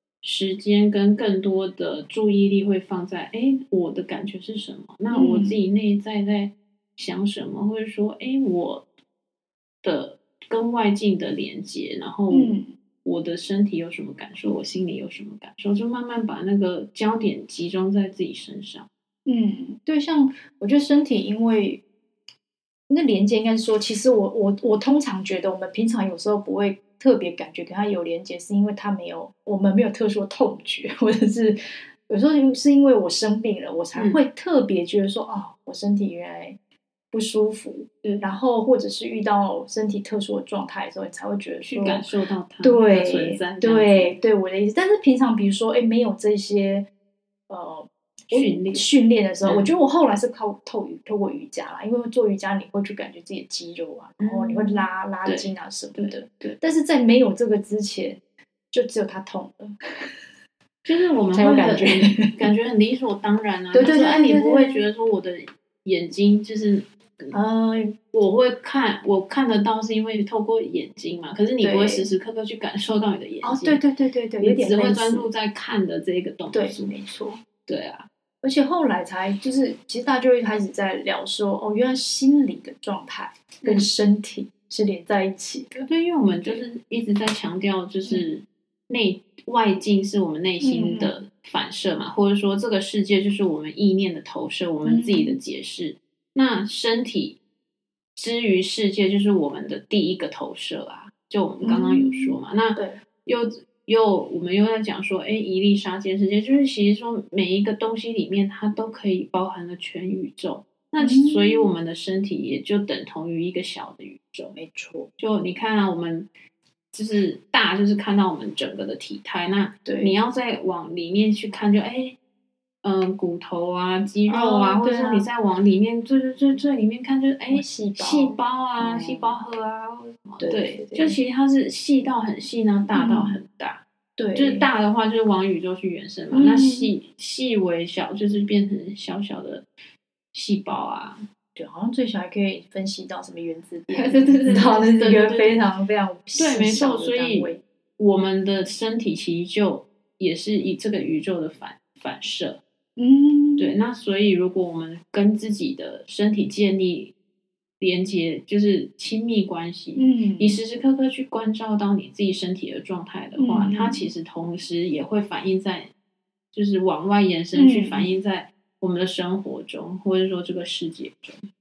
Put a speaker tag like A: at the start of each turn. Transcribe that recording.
A: 时间跟更多的注意力会放在，哎、我的感觉是什么？那
B: 嗯
A: 我自己内在在想什么？或者说，哎、我的跟外境的连接，然后
B: 嗯
A: 我的身体有什么感受，我心里有什么感受，就慢慢把那个焦点集中在自己身上。
B: 嗯，对，像我觉得身体因为。那连接应该说，其实我我我通常觉得，我们平常有时候不会特别感觉跟它有连接，是因为它没有我们没有特殊的痛觉，或者是有时候是因为我生病了，我才
A: 嗯
B: 会特别觉得说，哦，我身体原来不舒服，嗯
A: 对
B: 然后或者是遇到身体特殊的状态的时候，你才会觉得
A: 去
B: 说
A: 感受到它嗯的
B: 哦对
A: 存在，这样子
B: 对对，我的意思。但是平常比如说，哎，没有这些呃
A: 训练
B: 训练的时候，
A: 嗯
B: 我觉得我后来是靠透瑜透过瑜伽啦，因为做瑜伽你会去感觉自己的肌肉啊，然后你会
A: 嗯
B: 拉拉
A: 对
B: 筋啊什么
A: 对
B: 的。
A: 对，
B: 但是在没有这个之前，就只有它痛了。
A: 就是我们
B: 才有
A: 会很
B: 感觉
A: 感觉很理所当然 啊。
B: 对对
A: 就是
B: 对
A: 哎，
B: 对
A: 你
B: 对
A: 不
B: 对
A: 会觉得说我的眼睛就是哦
B: 嗯，
A: 我会看，我看得到是因为透过眼睛嘛，可是你
B: 对
A: 不会时时刻刻去感受到你的眼睛。
B: 哦，对对对对对，有
A: 你
B: 点
A: 只会
B: 类
A: 专
B: 似
A: 注在看的这个动作。
B: 对，没错。
A: 对啊，
B: 而且后来才就是，其实大家就会开始在聊说，哦，原来心理的状态跟
A: 嗯
B: 身体是连在一起的。
A: 对，因为我们就是一直在强调，就是内外境是我们内心的反射嘛，或者说这个世界就是我们意念的投射，我们自己的解释。那身体之于世界，就是我们的第一个投射啊。就我们刚刚有说嘛，那
B: 对，
A: 又又我们又在讲说，哎，一粒沙尖世界，就是其实说每一个东西里面它都可以包含了全宇宙。那
B: 嗯
A: 所以我们的身体也就等同于一个小的宇宙。
B: 没错，
A: 就你看啊，我们就是大，就是看到我们整个的体态。那
B: 对，
A: 你要再往里面去看就，哎，嗯，骨头啊、肌肉啊，
B: 哦
A: 或者
B: 对
A: 说
B: 啊
A: 你再往里面最最最最里面看，就是哎
B: 哎，，细胞，
A: 细胞啊、
B: 嗯
A: 细胞核啊，或者什么
B: 对
A: 对
B: 对，对嗯
A: 就其实它是细到很细，然后大到很大。
B: 对，
A: 就是大的话就是往宇宙去延伸嘛，
B: 嗯
A: 那细细微小就是变成小小的细胞啊。
B: 对，好像最小还可以分析到什么原 子
A: 对
B: 点，
A: 对对对
B: 到这
A: 对
B: 是一
A: 对
B: 个
A: 对
B: 非常非常细
A: 对，没
B: 小
A: 错，
B: 的
A: 所
B: 单
A: 以
B: 位
A: 我们的身体其实就也是以这个宇宙的反反射。
B: 嗯，
A: 对，那所以如果我们跟自己的身体建立连接，就是亲密关系，
B: 嗯，
A: 你时时刻刻去关照到你自己身体的状态的话，
B: 嗯
A: 它其实同时也会反映在，就是往外延伸去
B: 嗯
A: 反映在我们的生活中，或者说这个世界中。